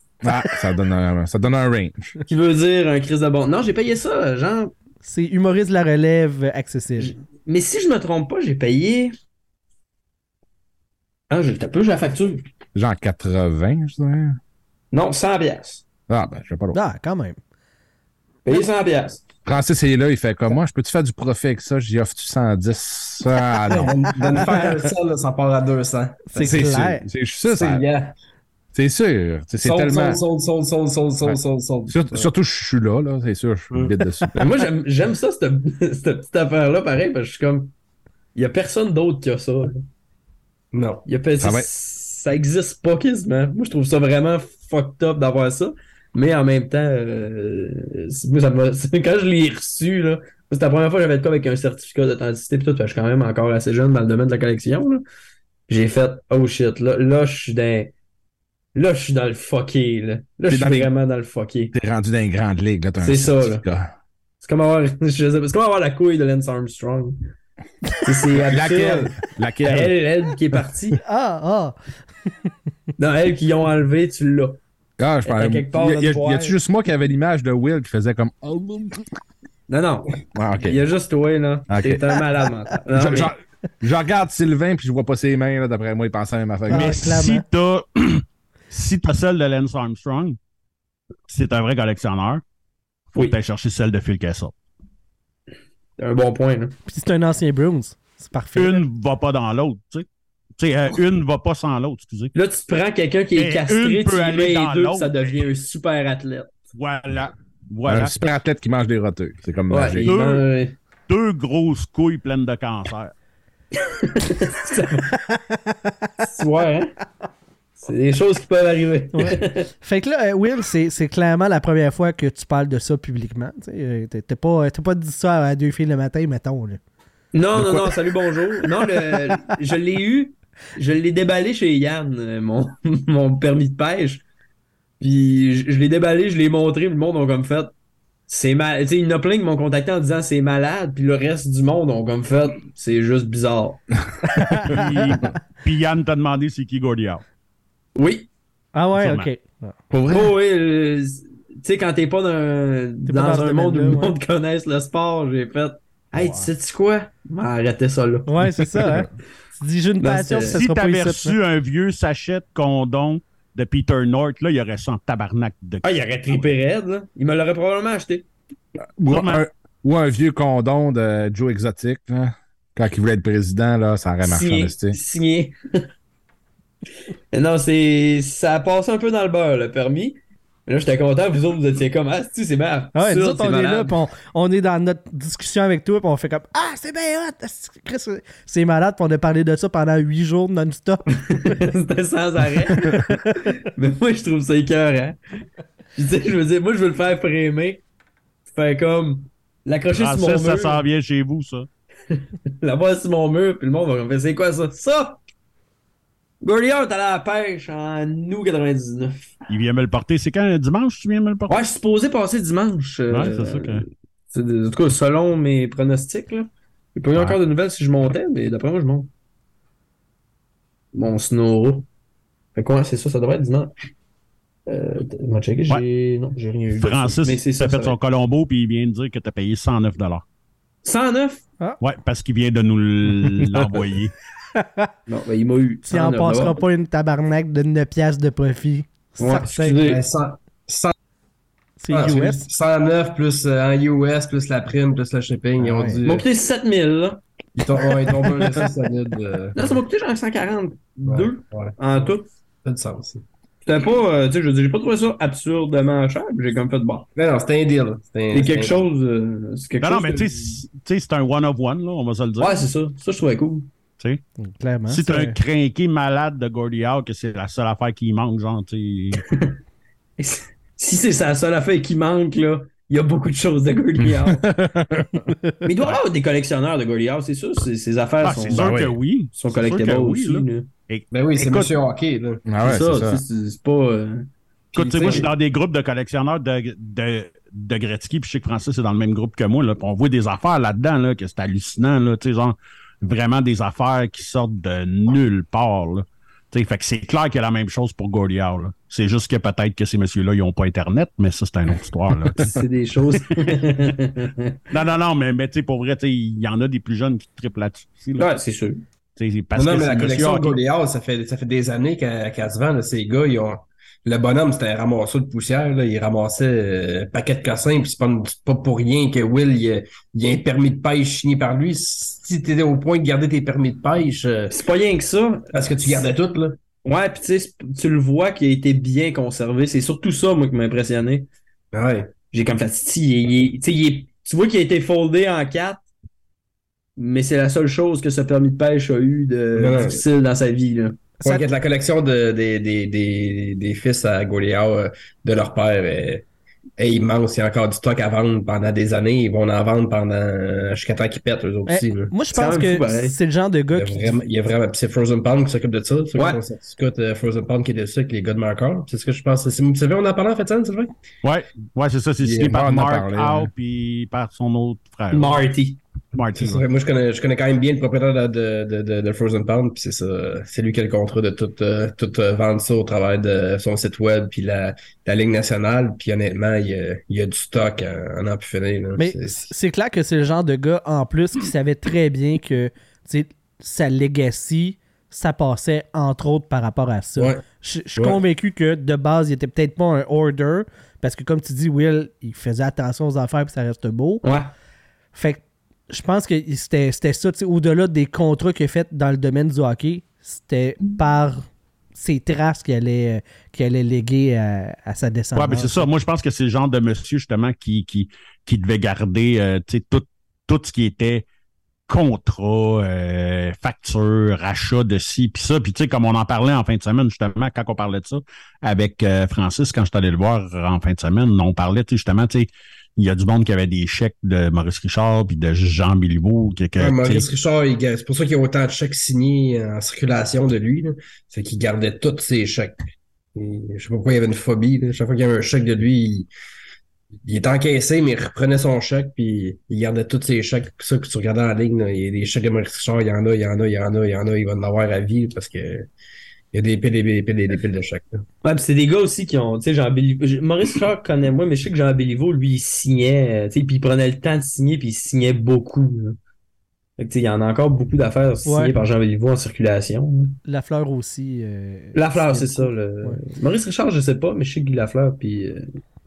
Ah, ça donne un, ça donne un range. Qui veut dire un crise de bon. Non, j'ai payé ça, genre. C'est humoriste de la relève euh, accessible. Mais si je me trompe pas, j'ai payé. Ah, je t'as peu, j'ai la facture. Genre 80, je dirais. Non, 100 piastres. Ah, ben, je sais pas l'autre. Ah, quand même. Payé 100 piastres. Francis est là, il fait comme moi, je peux-tu faire du profit avec ça? J'y offre-tu 110? Ah, non. De nous faire ça, là, ça part à 200. C'est clair. sûr. C'est sûr, C'est ça. bien. C'est sûr. Tu sais, C'est Sold, tellement. sold, sold, sold, sold, sold, sold, sold, sold. Sur- Surtout, je suis là, là. C'est sûr, je suis vite dessus. Ben, moi, j'aime- j'aime ça, cette, cette petite affaire-là, pareil, parce que je suis comme. Il y a personne d'autre qui a ça. là. Non. Il y a pas- Ah ouais. Ça existe pas quasiment. Moi, je trouve ça vraiment fucked up d'avoir ça. Mais en même temps, euh, c'est- moi, ça m'a- c'est- quand je l'ai reçu, là, c'était la première fois que j'avais de quoi avec un certificat d'authenticité pis tout, parce que je suis quand même encore assez jeune dans le domaine de la collection. là. J'ai fait oh shit, là, là je suis dans. Là, je suis dans le fucké, là. Là, je T'es suis dans les- vraiment dans le fucké. T'es rendu dans une grande ligue, là. t'as un C'est ça, là. certificat. C'est comme avoir. je sais pas, C'est comme avoir la couille de Lance Armstrong. C'est- C'est Laquelle? absurde. Elle, Laquelle? elle qui est partie. Ah, ah. Non, elle qui l'ont enlevé, tu l'as. Ah, je Elle était quelque part parle. dans Y, le a- y poêle. a-tu juste moi qui avait l'image de Will qui faisait comme. Non, non. Ah, ok. Il y a juste toi, là. Ok. T'es un malade mental. Non, Je, mais- je- je regarde Sylvain, puis je vois pas ses mains, là. D'après moi, il pensait à la même affaire. que Ah, moi. Mais clairement. si t'as si t'as celle de Lance Armstrong, c'est un vrai collectionneur. Faut Oui. que t'ailles chercher celle de Phil Kessel. t'as un bon point, là. Puis c'est un ancien Bruins. C'est parfait. Une va pas dans l'autre, tu sais. Tu sais, euh, une va pas sans l'autre, excusez. Là, tu prends quelqu'un qui Et est castré, Ben, une peut tu lui aller mets les dans deux, l'autre. puis ça devient un super athlète. Voilà. Un Voilà. super athlète qui mange des roteux. C'est comme Ouais, magique. il Deux. mange- Deux grosses couilles pleines de cancer. Tu vois, hein? C'est des choses qui peuvent arriver. Ouais. Fait que là, euh, Will, c'est c'est clairement la première fois que tu parles de ça publiquement. Tu sais, euh, T'as t'as pas, t'as pas dit ça à deux filles le matin, mettons. Là. Non, non, non, salut, bonjour. Non, le- je l'ai eu, je l'ai déballé chez Yann, euh, mon, mon permis de pêche. Puis je, je l'ai déballé, je l'ai montré, puis le monde ont comme fait. C'est mal. Tu sais, il y en a plein qui m'ont contacté en disant c'est malade, puis le reste du monde ont comme fait. C'est juste bizarre. Puis, puis Yann t'a demandé c'est qui Gordy Howe. Oui. Ah ouais, Sûrement. ok. Ah. Pour vrai? Oh, oui, euh, tu sais, quand t'es pas dans, T'es dans pas dans ce un monde où le domaine-là, monde connaisse le sport, j'ai fait. Hey, tu sais-tu quoi? Arrêtez ça là. Ouais, c'est ça. Hein? tu dis j'ai une Non, passion, c'est- puis ça si sera pas t'avais ici. hein. reçu un vieux sachet de condom de Peter North, là, il aurait ça en tabarnak de Ah, il aurait trippé raide, là. Il me l'aurait probablement acheté. Ou Sûrement. un, ou un vieux condom de Joe Exotic, là. Quand il voulait être président, là, ça aurait marché en Signé. esti. Signé. Mais non, c'est. Ça a passé un peu dans le beurre, le permis. Mais là, j'étais content, vous autres, vous étiez comme, ah, c'est-tu, c'est mal. Ah ouais, nous autres, on est là, malade. puis on, on est dans notre discussion avec toi, puis on fait comme Ah, c'est bien hot! c'est- Chris, C'est malade, puis on a parlé de ça pendant huit jours non-stop. C'était sans arrêt. Mais moi, je trouve ça écœurant. Puis, tu sais, je veux dire, moi, je veux le faire framer. Faire comme. L'accrocher sur mon Français, ça mur. s'en vient chez vous, ça. L'avoir sur mon mur, puis le monde va me faire, c'est quoi ça? Ça! Burley Hunt allait à la pêche en août 99. Il vient me le porter. C'est quand un dimanche tu viens me le porter? Ouais, je suis supposé passer dimanche. euh, Ouais, c'est ça que- c'est- En tout cas, selon mes pronostics, là. Il n'y a pas eu Ouais. encore de nouvelles si je montais, mais d'après moi, je monte. mon Snoro. Fait quoi, c'est ça, ça devrait être dimanche. Euh, on va checker, j'ai. Non, j'ai rien eu. Francis, Mais c'est t'as ça. fait ça son va Colombo, puis il vient de dire que t'as payé 109 être- 109? Ouais, parce qu'il vient de nous l- l'envoyer. Non, ben, il m'a eu. Tu en 109, passeras d'abord. pas une tabarnak de 9 piastres de profit. Ouais, Certain. excusez. Ben, cent- cent- C'est ah, US. 109 plus euh, en US, plus la prime, plus le shipping. Ils ont Ouais. dû. Il m'a coûté 7000, là. Ils tombent ouais, ils tombent un essai solide. euh, Non, ça m'a coûté genre 142 Ouais, en tout. ça a du sens. C'était pas, euh, tu sais, je veux dire, j'ai pas trouvé ça absurdement cher, puis j'ai comme fait de bord. Mais Ben non, c'était un deal. C'était un- C'est c'était quelque un- chose. euh, c'est quelque non, non, chose mais que- tu sais, c'est- tu sais, c'est un one-of-one, là, on va se le dire. Ouais, c'est ça. Ça, je trouvais cool. Clairement. si t'as c'est- un crinqué malade de Gordie Howe, que c'est la seule affaire qui manque, genre, tu sais. Et si si c'est sa seule affaire qui manque, là, il y a beaucoup de choses de Gurley House. mais il doit y avoir des collectionneurs de Gurley House, c'est sûr. Ces, ces affaires Ah, sont, c'est sûr que oui. sont C'est sûr collectibles que oui, aussi. là. là. Ben oui, c'est Écoute- Monsieur Hockey. Là. Ah ouais, c'est ça. tu sais, C'est c'est pas. euh, Écoute, tu sais, Puis, moi, je suis dans des groupes de collectionneurs de, de, de Gretzky, puis je sais que Francis est dans le même groupe que moi, là, puis on voit des affaires là-dedans, là, que c'est hallucinant, là, tu sais, genre, vraiment des affaires qui sortent de nulle part, là. Tu sais, fait que c'est clair qu'il y a la même chose pour Gordie Howe, là. C'est juste que peut-être que ces messieurs-là, ils n'ont pas Internet, mais ça, c'est une autre histoire, là. c'est des choses. non, non, non, mais, mais tu sais, pour vrai, tu sais, il y en a des plus jeunes qui triplent là-dessus, aussi, là. ouais, c'est sûr. Tu sais, parce Non, non, que mais la c'est monsieur collection de hockey. Goliath, ça fait, ça fait des années qu'elle qu'elle se vend. là. Ces gars, ils ont. Le bonhomme, c'était un ramasseur de poussière. Là. Il ramassait euh, un paquet de cossins. Puis c'est pas, c'est pas pour rien que Will, il, a- il a un permis de pêche signé par lui. Si t'étais au point de garder tes permis de pêche, euh, C'est pas rien que ça. parce que tu gardais tout, là. Ouais, puis tu sais, c'est- tu le vois qu'il a été bien conservé. C'est surtout ça, moi, qui m'a impressionné. Ouais. J'ai comme fait, si, il est- il est- tu sais, il est- tu vois qu'il a été foldé en quatre, mais c'est la seule chose que ce permis de pêche a eu de Non, non. difficile dans sa vie. Là. Ouais, Ça- que de la collection de, des- des- des- des fils à Goliath, euh, de leur père, euh, est, est immense. Il y a encore du stock à vendre pendant des années. Ils vont en vendre pendant euh, jusqu'à temps qu'ils pètent, eux autres Eh, aussi. là. Moi, je C'est pense quand même fou, que pareil. c'est le genre de Il y gars a qui. vraiment, il y a vraiment- puis c'est Frozen Pound qui s'occupe de ça. C'est Ouais. ouais. Scott euh, Frozen Pound qui est dessus avec les gars de Marquard. C'est ce que je pense. C'est- c'est- Tu savais, on en parlait en fait, Sam, c'est vrai? Ouais, ouais, c'est ça, c'est Il signé est mort, par on en Mark parlait, Howe, ouais. puis par son autre frère. Marty. Marty, C'est ouais. vrai. Moi, je connais, je connais quand même bien le propriétaire de, de, de, de- de Frozen Pound. Puis c'est ça. euh, C'est lui qui a le contrat de tout, euh, tout euh, vendre ça au travers de son site web. Puis la, la Ligue nationale. Puis honnêtement, il y a, il y a du stock à, à n'en plus finir. là. Mais C'est- c'est c'est clair que c'est le genre de gars en plus qui savait très bien que tu sais, sa legacy, ça passait entre autres par rapport à ça. Ouais. Je je suis Ouais. convaincu que de base, il était peut-être pas un order parce que comme tu dis, Will, il faisait attention aux affaires puis ça reste beau. Ouais. Fait que je pense que c'était c'était ça, tu sais, au-delà des contrats qu'il a fait dans le domaine du hockey, c'était par ses traces qu'il allait, qu'il allait léguer à, à sa descendance. Ouais, mais c'est ça. Moi, je pense que c'est le genre de monsieur, justement, qui, qui, qui devait garder euh, tu sais, tout, tout ce qui était contrat, euh, facture, achat de ci, puis ça. Puis, tu sais, comme on en parlait en fin de semaine, justement, quand on parlait de ça avec euh, Francis, quand je suis allé le voir en fin de semaine, on parlait, tu sais, justement, tu sais, il y a du monde qui avait des chèques de Maurice Richard puis de Jean Béliveau. Que, que, Ouais, tu Ah, Maurice sais, Richard, il garde- c'est pour ça qu'il y a autant de chèques signés euh, en circulation de lui. là. C'est qu'il gardait tous ses chèques. Et je sais pas pourquoi il y avait une phobie. là. Chaque fois qu'il y avait un chèque de lui, il, il était encaissé, mais il reprenait son chèque, puis il gardait tous ses chèques. C'est pour ça que tu regardais en ligne, là, il y a des chèques de Maurice Richard, il y en a, il y en a, il y en a, il y en a, il va en avoir à vie parce que il y a des piles et des piles et des piles de chèques. là. Ouais, puis c'est des gars aussi qui ont, tu sais, Jean Béliveau. je- Maurice Richard connaît moi, mais je sais que Jean Béliveau, lui, il signait, euh, tu sais, puis il prenait le temps de signer, puis il signait beaucoup. là. Fait que, tu sais, il y en a encore beaucoup d'affaires signées Ouais. par Jean Béliveau en circulation. là. La fleur aussi. euh, Lafleur, c'est- c'est ça. Le... Ouais. Maurice Richard, je sais pas, mais je sais que Guy Lafleur, puis. euh,